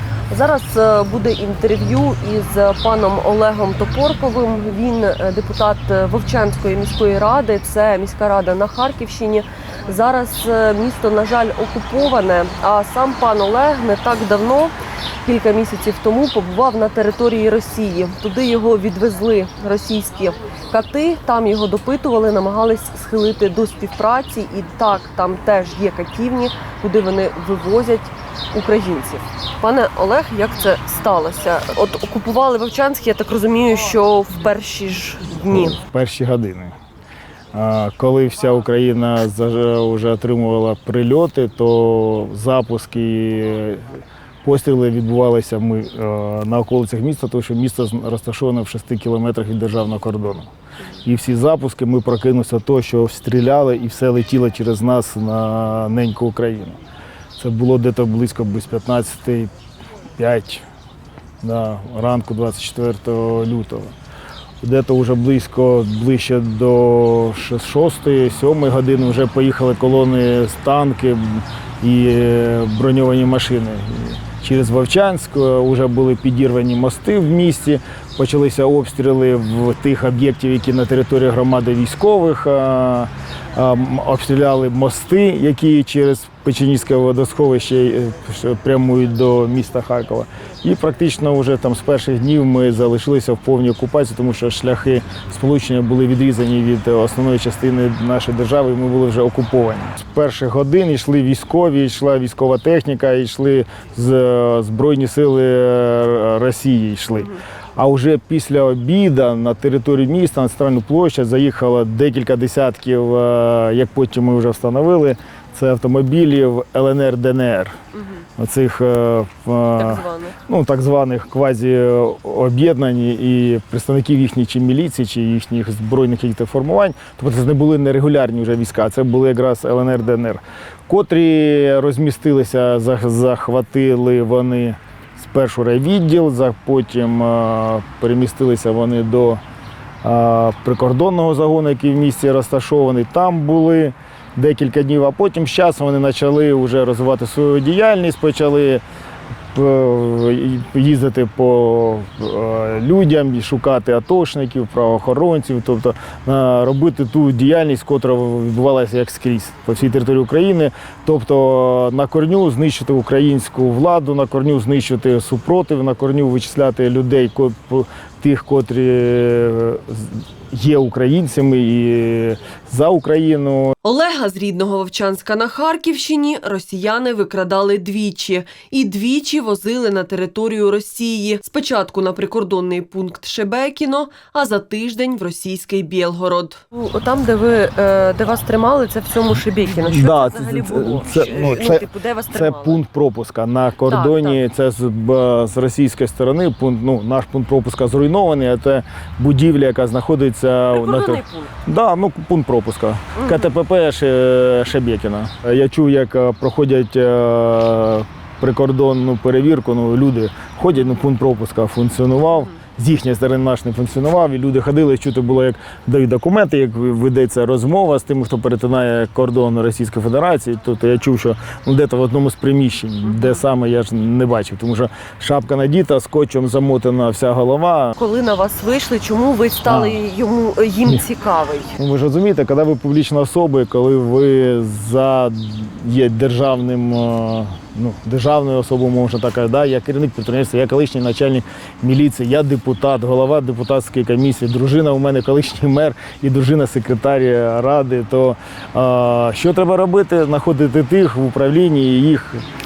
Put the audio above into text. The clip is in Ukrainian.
Зараз е, буде інтерв'ю із паном Олегом Топорковим. Він е, депутат е, Вовчанської міської ради. Це міська рада на Харківщині. Зараз е, місто, на жаль, окуповане. А сам пан Олег не так давно, кілька місяців тому, побував на території Росії. Туди його відвезли російські кати. Там його допитували, намагались схилити до співпраці. І так, там теж є катівні, куди вони вивозять українців. Пане Олег, як це сталося? От окупували Вовчанськ, я так розумію, що в перші ж дні. в перші години. Коли вся Україна вже отримувала прильоти, то запуски, постріли відбувалися ми е, на околицях міста, тому що місто розташоване в 6 кілометрах від державного кордону. І всі запуски ми прокинулися то, що стріляли і все летіло через нас на неньку Україну. Це було десь близько без 15 5 да, ранку 24 лютого. Де-то вже близько, ближче до 6-7 години вже поїхали колони з танки і е, броньовані машини. Через Вовчанськ вже були підірвані мости в місті, почалися обстріли в тих об'єктів, які на території громади військових. Обстріляли мости, які через Печеніське водосховище е, прямують до міста Харкова. І практично вже там з перших днів ми залишилися в повній окупації, тому що шляхи сполучення були відрізані від основної частини нашої держави, і ми були вже окуповані. З перших годин йшли військові, йшла військова техніка, йшли з е, Збройні сили е, Росії. Йшли. А вже після обіду на територію міста на центральну площадь заїхало декілька десятків, е, як потім ми вже встановили, це автомобілів ЛНР ДНР. Оцих е, е, Так званих. ну, так званих квазі-об'єднань і представників їхніх чи міліції, чи їхніх збройних формувань. Тобто це не були нерегулярні вже війська, це були якраз ЛНР ДНР, котрі розмістилися, захватили вони спершу райвідділ, потім е, перемістилися вони до е, прикордонного загону, який в місті розташований. Там були декілька днів, а потім з часом вони почали вже розвивати свою діяльність, почали їздити по е, людям і шукати атошників, правоохоронців, тобто е, робити ту діяльність, котра відбувалася як скрізь по всій території України. Тобто на корню знищити українську владу, на корню знищити супротив, на корню вичисляти людей, тих, котрі е, є українцями і за Україну. Олега з рідного Вовчанська на Харківщині росіяни викрадали двічі і двічі возили на територію Росії. Спочатку на прикордонний пункт Шебекіно, а за тиждень в російський Білгород. Там, де ви е, де вас тримали, це в цьому Шебекіно. Що Да, це взагалі це- було? це- Що- ну, це- типу, де вас Це пункт пропуска на кордоні. Це з, б- з російської сторони. Пункт, ну, наш пункт пропуска зруйнований, а це будівля, яка знаходиться на Прикордонний те- пункт. Да, ну пункт пропуска. Мгм. КТПП Ше- Шебекіна. Я чув, як е, проходять е, прикордонну перевірку. Ну, люди ходять, ну пункт пропуска функціонував. З їхньої сторони наш не функціонував, і люди ходили, чути було, як дають документи, як ведеться розмова з тими, хто перетинає кордон Російської Федерації. Тобто я чув, що ну, де-то в одному з приміщень, де саме я ж не бачив, тому що шапка надіта, скотчем замотана вся голова. Коли на вас вийшли, чому ви стали йому їм цікавий? Ну, ви ж розумієте, коли ви публічна особа, коли ви за є державним, е, ну, державною особою, можна так да, я керівник підприємства, я колишній начальник міліції, я депутат, голова депутатської комісії, дружина у мене колишній мер і дружина секретаря ради. То е, що треба робити? Знаходити тих в управлінні і їх